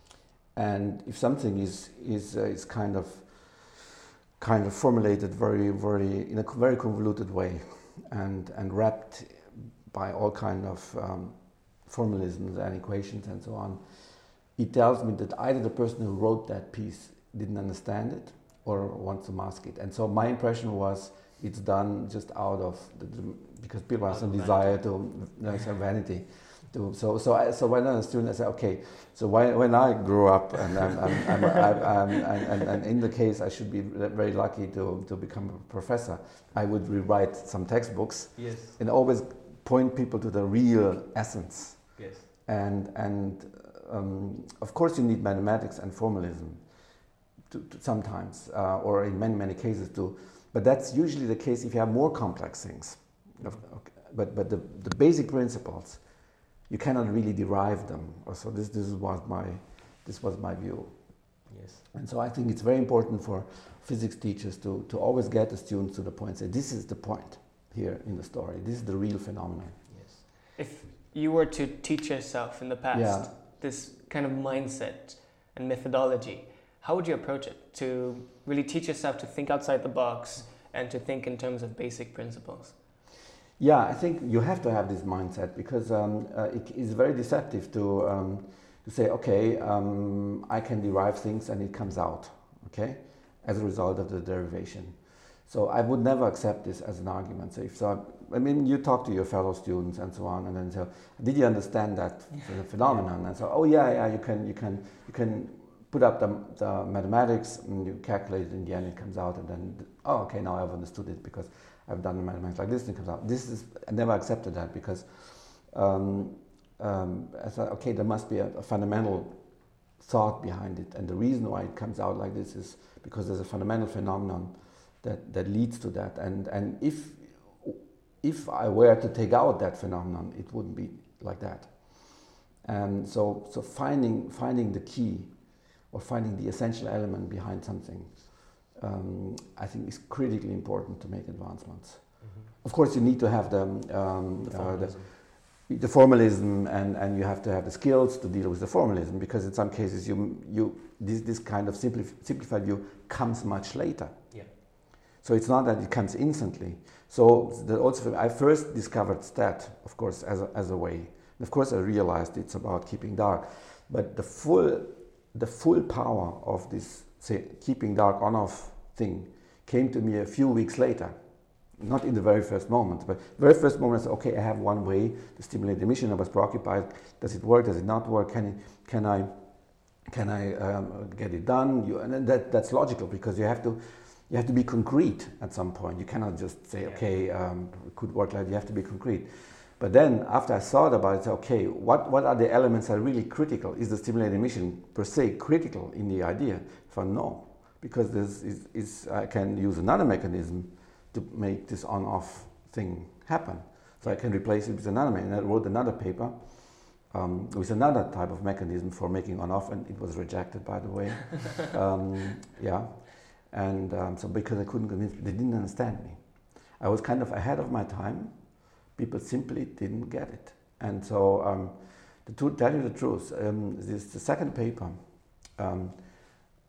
And if something is, is, uh, is kind of kind of formulated very, very in a very convoluted way, and and wrapped by all kind of um, formalisms and equations and so on. It tells me that either the person who wrote that piece didn't understand it, or wants to mask it. And so my impression was it's done just out of the, because people have some desire to no, some vanity. To, so so I, so when I was a student, I said, okay. So when, when I grew up, and I'm, I'm, I'm, I'm, and, and in the case I should be very lucky to, to become a professor, I would rewrite some textbooks Yes. and always point people to the real essence. Yes. And and um, of course you need mathematics and formalism to, to sometimes, uh, or in many many cases do. But that's usually the case if you have more complex things. Okay. But but the, the basic principles, you cannot really derive them. So this this was my this was my view. Yes. And so I think it's very important for physics teachers to, to always get the students to the point, say, this is the point here in the story. This is the real phenomenon. Yes. If you were to teach yourself in the past Yeah. this kind of mindset and methodology, how would you approach it to really teach yourself to think outside the box and to think in terms of basic principles? Yeah, I think you have to have this mindset because um, uh, it is very deceptive to, um, to say, okay, um, I can derive things and it comes out, okay, as a result of the derivation. So I would never accept this as an argument. So if so, I mean, you talk to your fellow students and so on, and then say, did you understand that the phenomenon? And so, oh yeah, yeah, you can, you can, you can put up the, the mathematics and you calculate it. In the end, it comes out, and then, oh, okay, now I've understood it because I've done the mathematics like this, and it comes out. This is I never accepted that because um, um, I thought, okay, there must be a, a fundamental thought behind it, and the reason why it comes out like this is because there's a fundamental phenomenon that, that leads to that. And and if if I were to take out that phenomenon, it wouldn't be like that. And so so finding finding the key or finding the essential element behind something, um, I think is critically important to make advancements. Of course, you need to have the um, The uh, the, formalism. the formalism and, and you have to have the skills to deal with the formalism because in some cases you, you this, this kind of simplif- simplified view comes much later. Yeah. So it's not that it comes instantly. So the, also I first discovered STED, of course, as a, as a way. And of course, I realized it's about keeping dark, but the full the full power of this say keeping dark on off thing came to me a few weeks later not in the very first moment, but very first moment I said, okay, I have one way to stimulate emission. I was preoccupied. Does it work? Does it not work? Can, it, can I, can I um, get it done? You, and that, that's logical because you have to, you have to be concrete at some point. You cannot just say, okay, um, it could work like. You have to be concrete. But then after I thought about it, said, okay, what, what are the elements that are really critical? Is the stimulated emission per se critical in the idea? For no, because this is, is I can use another mechanism to make this on-off thing happen. So I can replace it with another mechanism. And I wrote another paper um, with another type of mechanism for making on-off, and it was rejected, by the way. um, yeah, and um, so because I couldn't convince, they didn't understand me. I was kind of ahead of my time. People simply didn't get it, and so um, to tell you the truth, um, this the second paper um,